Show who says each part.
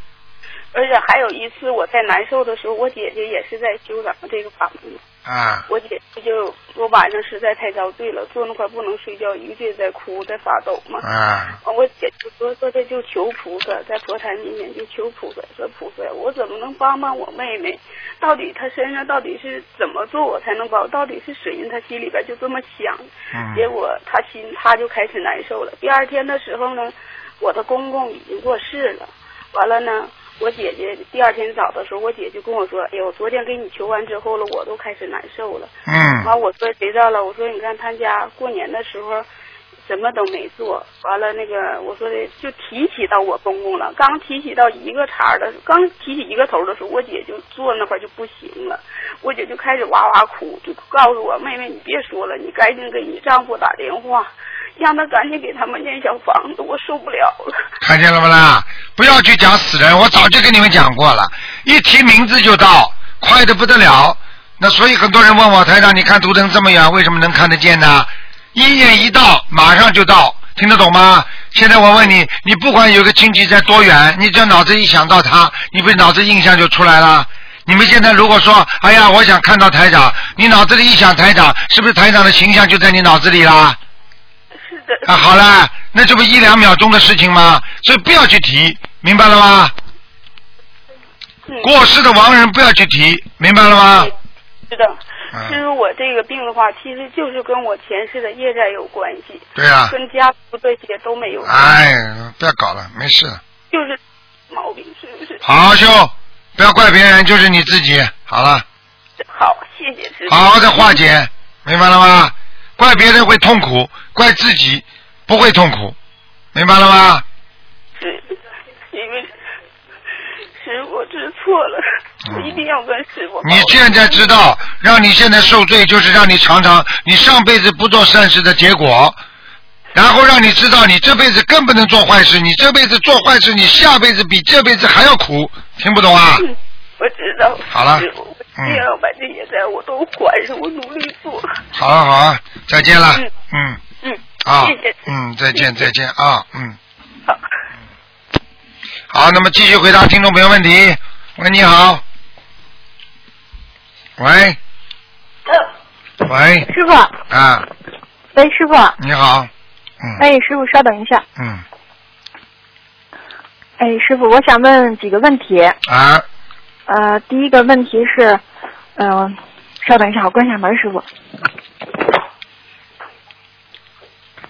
Speaker 1: 而且还有一次，我在难受的时候，我姐姐也是在修咱们这个法门。
Speaker 2: 啊！
Speaker 1: 我姐姐就我晚上实在太遭罪了，坐那块不能睡觉，一个劲在哭，在发抖嘛。
Speaker 2: 啊！
Speaker 1: 我姐就说说这就求菩萨，在佛台面前就求菩萨，说菩萨，我怎么能帮帮我妹妹？到底她身上到底是怎么做我才能帮？到底是谁人？她心里边就这么想。
Speaker 2: 嗯。
Speaker 1: 结果她心她就开始难受了。第二天的时候呢，我的公公已经过世了。完了呢。我姐姐第二天早的时候，我姐就跟我说：“哎呦，昨天给你求完之后了，我都开始难受了。”
Speaker 2: 嗯。
Speaker 1: 完，我说谁知道了？我说你看他家过年的时候，什么都没做。完了，那个我说的就提起到我公公了。刚提起到一个茬的，刚提起一个头的时候，我姐就坐那块就不行了。我姐就开始哇哇哭，就告诉我妹妹：“你别说了，你赶紧给你丈夫打电话。”让他赶紧给他们建小房子，我受不了了。
Speaker 2: 看见了不啦？不要去讲死人，我早就跟你们讲过了，一提名字就到，快的不得了。那所以很多人问我台长，你看图腾这么远，为什么能看得见呢？一念一到，马上就到，听得懂吗？现在我问你，你不管有个亲戚在多远，你只要脑子一想到他，你不脑子印象就出来了？你们现在如果说，哎呀，我想看到台长，你脑子里一想台长，是不是台长的形象就在你脑子里啦？啊，好了，那这不一两秒钟的事情吗？所以不要去提，明白了吗？过世的亡人不要去提，明白了吗？
Speaker 1: 是的。
Speaker 2: 嗯，
Speaker 1: 师傅，我这个病的话，其实就是跟我前世的业债有关系，
Speaker 2: 对啊、
Speaker 1: 跟家族这些都没有关系，
Speaker 2: 哎，不要搞了，没事，
Speaker 1: 就是毛病，是不是？
Speaker 2: 好好修，不要怪别人，就是你自己。好了，
Speaker 1: 好，谢谢师傅。
Speaker 2: 好好的化解，明白了吗？怪别人会痛苦，怪自己不会痛苦，明白了吗？
Speaker 1: 是，因为师傅我知错了，我一定要跟师傅。
Speaker 2: 嗯你现在知道，让你现在受罪，就是让你尝尝你上辈子不做善事的结果，然后让你知道你这辈子更不能做坏事，你这辈子做坏事，你下辈子比这辈子还要苦，听不懂啊？
Speaker 1: 嗯我知道。
Speaker 2: 好了
Speaker 1: 师傅，我
Speaker 2: 嗯
Speaker 1: 一定要把这些债我都还上，我努力做。
Speaker 2: 好啊好啊，再见了，
Speaker 1: 嗯
Speaker 2: 嗯
Speaker 1: 嗯，
Speaker 2: 啊
Speaker 1: 谢谢。
Speaker 2: 嗯，再见再见啊，嗯。
Speaker 1: 好。
Speaker 2: 好，那么继续回答听众朋友问题。喂，你好。喂喂
Speaker 3: 师傅，
Speaker 2: 啊，
Speaker 3: 喂，师傅，
Speaker 2: 你好。嗯
Speaker 3: 哎，师傅，稍等一下。
Speaker 2: 嗯
Speaker 3: 哎，师傅，我想问几个问题。
Speaker 2: 啊，
Speaker 3: 呃，第一个问题是，嗯、稍等一下，我关一下门，师傅。